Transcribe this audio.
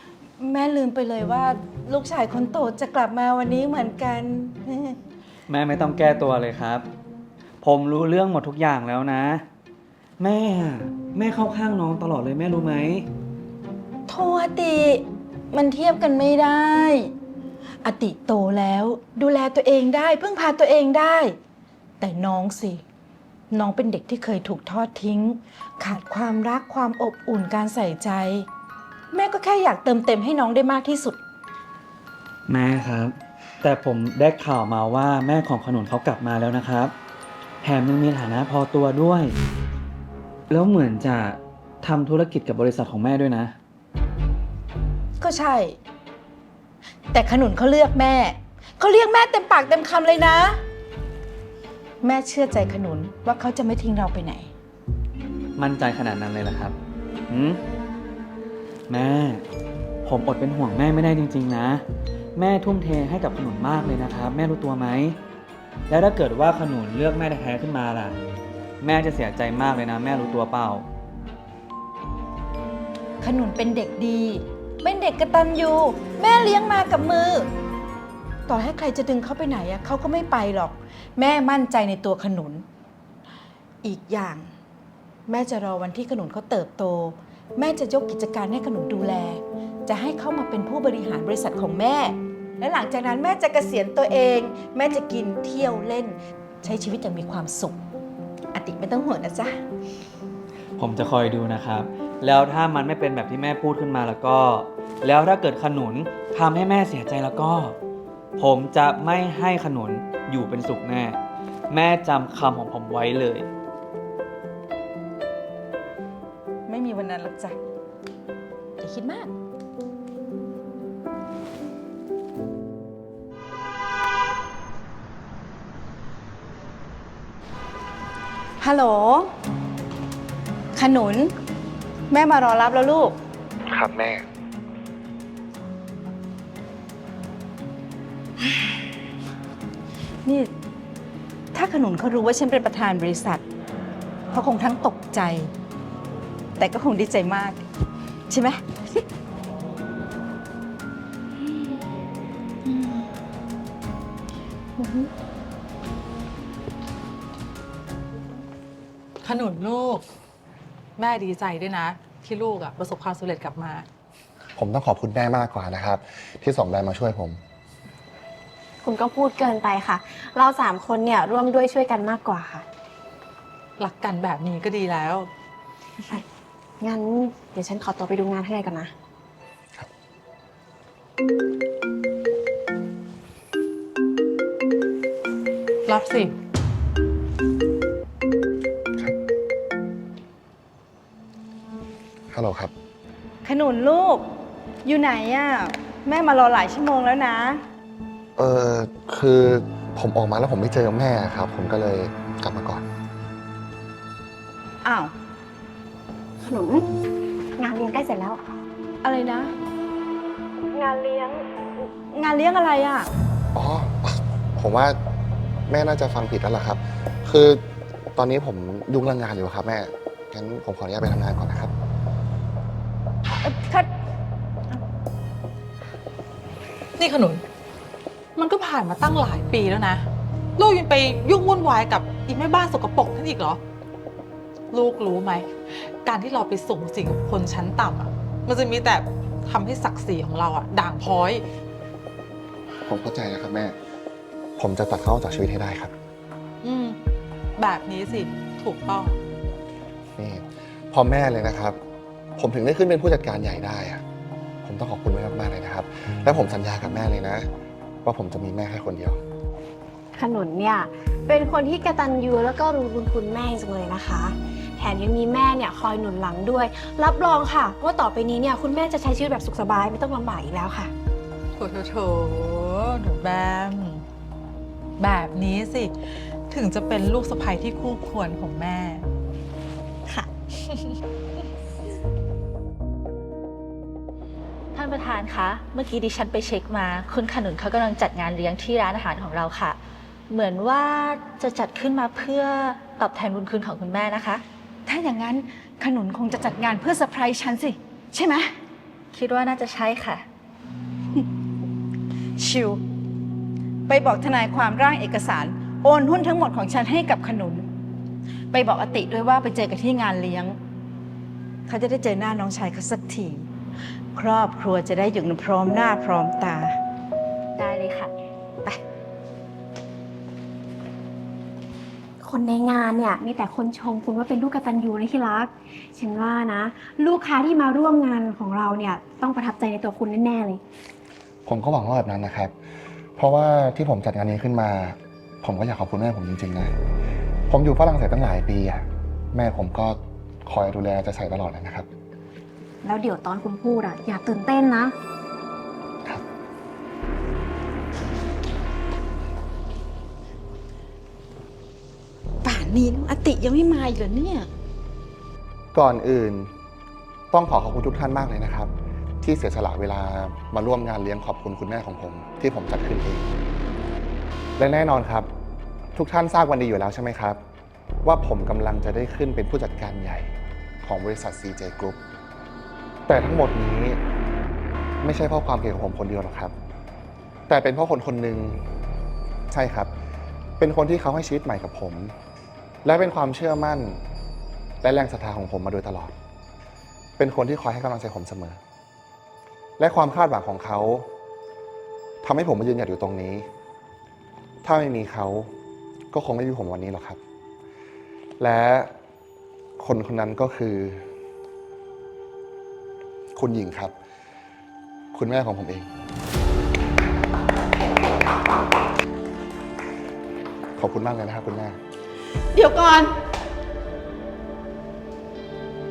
แม่ลืมไปเลยว่าลูกชายคนโตจะกลับมาวันนี้เหมือนกัน แม่ไม่ต้องแก้ตัวเลยครับ ผมรู้เรื่องหมดทุกอย่างแล้วนะ แม่อะแม่เข้าข้างน้องตลอดเลยแม่รู้ไหม โทษอติ มันเทียบกันไม่ได้ อติโตแล้ว ดูแลตัวเองได้ พึ่งพาตัวเองได้ แต่น้องสิ น้องเป็นเด็กที่เคยถูกทอดทิ้ง ขาดความรักความอบอุ่นการใส่ใจ แม่ก็แค่อยากเติมเต็มให้น้องได้มากที่สุด แม่ครับ แต่ผมได้ข่าวมาว่าแม่ของขนุนเขากลับมาแล้วนะครับแถมยังมีฐานะพอตัวด้วย แล้วเหมือนจะทำธุรกิจกับบริษัทของแม่ด้วยนะ ก็ใช่ แต่ขนุนเขาเลือกแม่ เขาเรียกแม่เต็มปากเต็มคำเลยนะ แม่เชื่อใจขนุนว่าเขาจะไม่ทิ้งเราไปไหน มั่นใจขนาดนั้นเลยเหรอครับหืมแม่ ผมอดเป็นห่วงแม่ไม่ได้จริง ๆ นะ แม่ทุ่มเทให้กับขนุนมากเลยนะครับ แม่รู้ตัวไหม แล้วถ้าเกิดว่าขนุนเลือกแม่แท้ๆขึ้นมาล่ะ แม่จะเสียใจมากเลยนะ แม่รู้ตัวเปล่า ขนุนเป็นเด็กดี เป็นเด็กกระตันยูแม่เลี้ยงมากับมือ ต่อให้ใครจะดึงเขาไปไหนอะเขาก็ไม่ไปหรอก แม่มั่นใจในตัวขนุน อีกอย่าง แม่จะรอวันที่ขนุนเขาเติบโต แม่จะยกกิจการให้ขนุนดูแล จะให้เข้ามาเป็นผู้บริหารบริษัทของแม่ และหลังจากนั้นแม่จะเกษียณตัวเอง แม่จะกินเที่ยวเล่น ใช้ชีวิตอย่างมีความสุขอติไม่ต้องห่วงนะจ๊ะผมจะคอยดูนะครับ แล้วถ้ามันไม่เป็นแบบที่แม่พูดขึ้นมาแล้วก็ แล้วถ้าเกิดขนุนทำให้แม่เสียใจแล้วก็ ผมจะไม่ให้ขนุนอยู่เป็นสุขแน่ แม่จำคำของผมไว้เลย ไม่มีวันนั้นหรอกจ้ะอย่าคิดมาก ฮัลโหล ขนุน แม่มารอรับแล้วลูก ครับแม่ เขารู้ว่าฉันเป็นประธานบริษัทเขาคงทั้งตกใจ แต่ก็คงดีใจมาก ใช่ไหมขนุนลูก แม่ดีใจด้วยนะ ที่ลูกอะประสบความสำเร็จกลับมา ผมต้องขอบคุณแม่มากกว่านะครับ ที่ส่งแบรนด์มาช่วยผม คุณก็พูดเกินไปค่ะ เราสามคนเนี่ยร่วมด้วยช่วยกันมากกว่าค่ะรักกันแบบนี้ก็ดีแล้ว งั้นเดี๋ยวฉันขอตัวไปดูงานให้เลยก่อนนะ รับสิ ฮัลโหลครับ ขนุนลูก อยู่ไหนอะแม่มารอหลายชั่วโมงแล้วนะ เออคือผมออกมาแล้วผมไม่เจอแม่ครับ ผมก็เลยกลับมาก่อน อ้าว ขนมงานเลี้ยงใกล้เสร็จแล้ว อะไรนะ งานเลี้ยง งานเลี้ยงอะไรอะอ๋อ ผมว่าแม่น่าจะฟังผิดแล้วล่ะครับ คือตอนนี้ผมยุ่งเรื่องงานอยู่ครับแม่ งั้นผมขออนุญาตไปทำงานก่อนนะครับเอ่อถ้านี่ขนุน มันก็ผ่านมาตั้งหลายปีแล้วนะ ลูกยังไปยุ่งวุ่นวายกับอีแม่บ้านสกปรกนั่นอีกเหรอ ลูกรู้ไหม การที่เราไปส่งสิ่งกับคนชั้นต่ำอะ มันจะมีแต่ทำให้ศักดิ์ศรีของเราอะ ด่างพร้อย ผมเข้าใจแล้วครับแม่ ผมจะตัดเขาออกจากชีวิตให้ได้ครับ อืม แบบนี้สิ ถูกต้อง นี่พอแม่เลยนะครับ ผมถึงได้ขึ้นเป็นผู้จัดการใหญ่ได้อะผมต้องขอบคุณแม่มากๆเลยนะครับ และผมสัญญากับแม่เลยนะ ว่าผมจะมีแม่แค่คนเดียว ขนุนเนี่ย เป็นคนที่กระตันยูแล้วก็รู้บุญคุณแม่จังเลยนะคะ แถมยังมีแม่เนี่ยคอยหนุนหลังด้วย รับรองค่ะ ว่าต่อไปนี้เนี่ยคุณแม่จะใช้ชีวิตแบบสุขสบายไม่ต้องลำบากอีกแล้วค่ะโถโถโถหนูแบม แบบนี้สิ ถึงจะเป็นลูกสะใภ้ที่คู่ควรของแม่ ประธานคะ เมื่อกี้ดิฉันไปเช็คมา คุณขนุนเขากำลังจัดงานเลี้ยงที่ร้านอาหารของเราค่ะ เหมือนว่าจะจัดขึ้นมาเพื่อตอบแทนบุญคุณของคุณแม่นะคะ ถ้าอย่างนั้นขนุนคงจะจัดงานเพื่อเซอร์ไพรส์ฉันสิ ใช่ไหมคิดว่าน่าจะใช่ค่ะ ชิว ไปบอกทนายความร่างเอกสาร โอนหุ้นทั้งหมดของฉันให้กับขนุน ไปบอกอติด้วยว่าไปเจอกันที่งานเลี้ยง เขาจะได้เจอหน้าน้องชายเขาสักที ครอบครัวจะได้อยู่กันพร้อมหน้าพร้อมตา ได้เลยค่ะคนในงานเนี่ยมีแต่คนชมคุณว่าเป็นลูกกตัญญูนะที่รัก ฉันว่านะ ลูกค้าที่มาร่วมงานของเราเนี่ยต้องประทับใจในตัวคุณแน่ๆเลย ผมก็หวังว่าแบบนั้นนะครับ เพราะว่าที่ผมจัดงานนี้ขึ้นมา ผมก็อยากขอบคุณแม่ผมจริงๆนะ ผมอยู่ฝรั่งเศสตั้งหลายปีอะแม่ผมก็คอยดูแลจะใส่ตลอดเลยนะครับ แล้วเดี๋ยวตอนคุณพูดอะอย่าตื่นเต้นนะครับป่านนี้น้องอติยังไม่มาอีกเหรอเนี่ย ก่อนอื่น ต้องขอขอบคุณทุกท่านมากเลยนะครับ ที่เสียสละเวลามาร่วมงานเลี้ยงขอบคุณคุณแม่ของผม ที่ผมจัดขึ้นเองและแน่นอนครับ ทุกท่านทราบวันดีอยู่แล้วใช่ไหมครับ ว่าผมกำลังจะได้ขึ้นเป็นผู้จัดการใหญ่ของบริษัท CJ Group แต่ทั้งหมดนี้ไม่ใช่เพราะความเก่งของผมคนเดียวหรอกครับ แต่เป็นเพราะคนคนหนึ่งใช่ครับ เป็นคนที่เขาให้ชีวิตใหม่กับผม และเป็นความเชื่อมั่น และแรงศรัทธาของผมมาโดยตลอด เป็นคนที่คอยให้กำลังใจผมเสมอ และความคาดหวังของเขาทำให้ผมมายืนหยัดอยู่ตรงนี้ ถ้าไม่มีเขาก็คงไม่มีผมวันนี้หรอกครับ และคนคนนั้นก็คือ คุณหญิงครับ คุณแม่ของผมเอง ขอบคุณมากเลยนะครับคุณแม่ เดี๋ยวก่อน